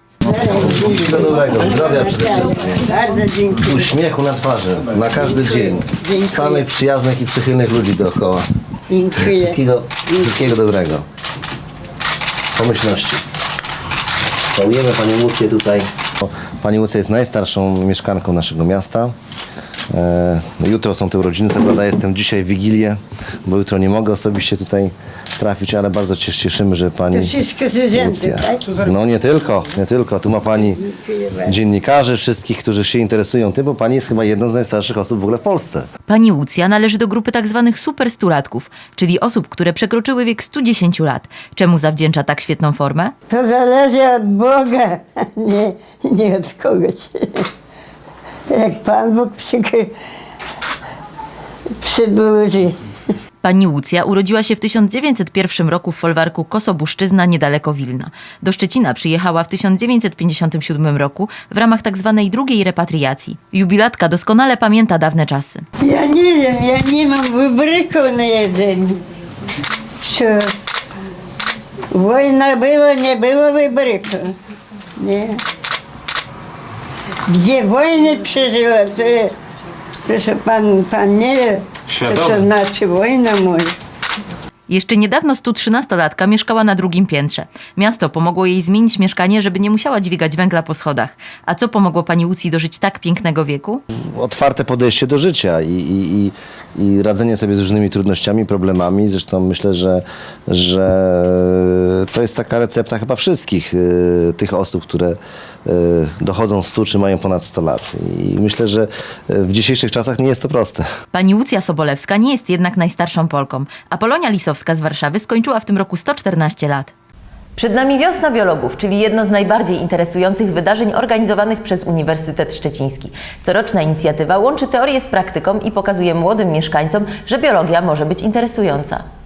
Dobrego, zdrowia przede wszystkim. Bardzo dziękuję. Uśmiechu na twarzy, na każdy dzień. Dziękuję. Samych przyjaznych i przychylnych ludzi dookoła. Dziękuję. Wszystkiego, wszystkiego dobrego. Pomyślności. Całujemy Panią Łucję tutaj. Pani Łucja jest najstarszą mieszkanką naszego miasta. E, jutro są te urodziny, co prawda jestem dzisiaj w Wigilię, bo jutro nie mogę osobiście tutaj trafić, ale bardzo się cieszymy, że Pani To wszystko Łucja. tak? No nie tylko, nie tylko. Tu ma Pani dziennikarzy, wszystkich, którzy się interesują tym, bo Pani jest chyba jedną z najstarszych osób w ogóle w Polsce. Pani Łucja należy do grupy tzw. superstulatków, czyli osób, które przekroczyły wiek 110 lat. Czemu zawdzięcza tak świetną formę? To zależy od Boga, nie, nie od kogoś. Jak Pan Bóg przykry, przydłuży. Pani Łucja urodziła się w 1901 roku w folwarku Kosobuszczyzna niedaleko Wilna. Do Szczecina przyjechała w 1957 roku w ramach tzw. drugiej repatriacji. Jubilatka doskonale pamięta dawne czasy. Ja nie wiem, ja nie mam wybryku na jedzenie. Co? Wojna była, nie było wybryku. Nie. Gdzie wojnę przeżyła, to proszę pan, pan nie wie, co to znaczy wojna moja. Jeszcze niedawno 113-latka mieszkała na drugim piętrze. Miasto pomogło jej zmienić mieszkanie, żeby nie musiała dźwigać węgla po schodach. A co pomogło pani Łucji dożyć tak pięknego wieku? Otwarte podejście do życia i, i, i, i radzenie sobie z różnymi trudnościami, problemami. Zresztą myślę, że, że to jest taka recepta chyba wszystkich y, tych osób, które y, dochodzą 100 czy mają ponad 100 lat. I myślę, że y, w dzisiejszych czasach nie jest to proste. Pani Łucja Sobolewska nie jest jednak najstarszą Polką. Apolonia Lisowska z Warszawy skończyła w tym roku 114 lat. Przed nami Wiosna Biologów, czyli jedno z najbardziej interesujących wydarzeń organizowanych przez Uniwersytet Szczeciński. Coroczna inicjatywa łączy teorię z praktyką i pokazuje młodym mieszkańcom, że biologia może być interesująca.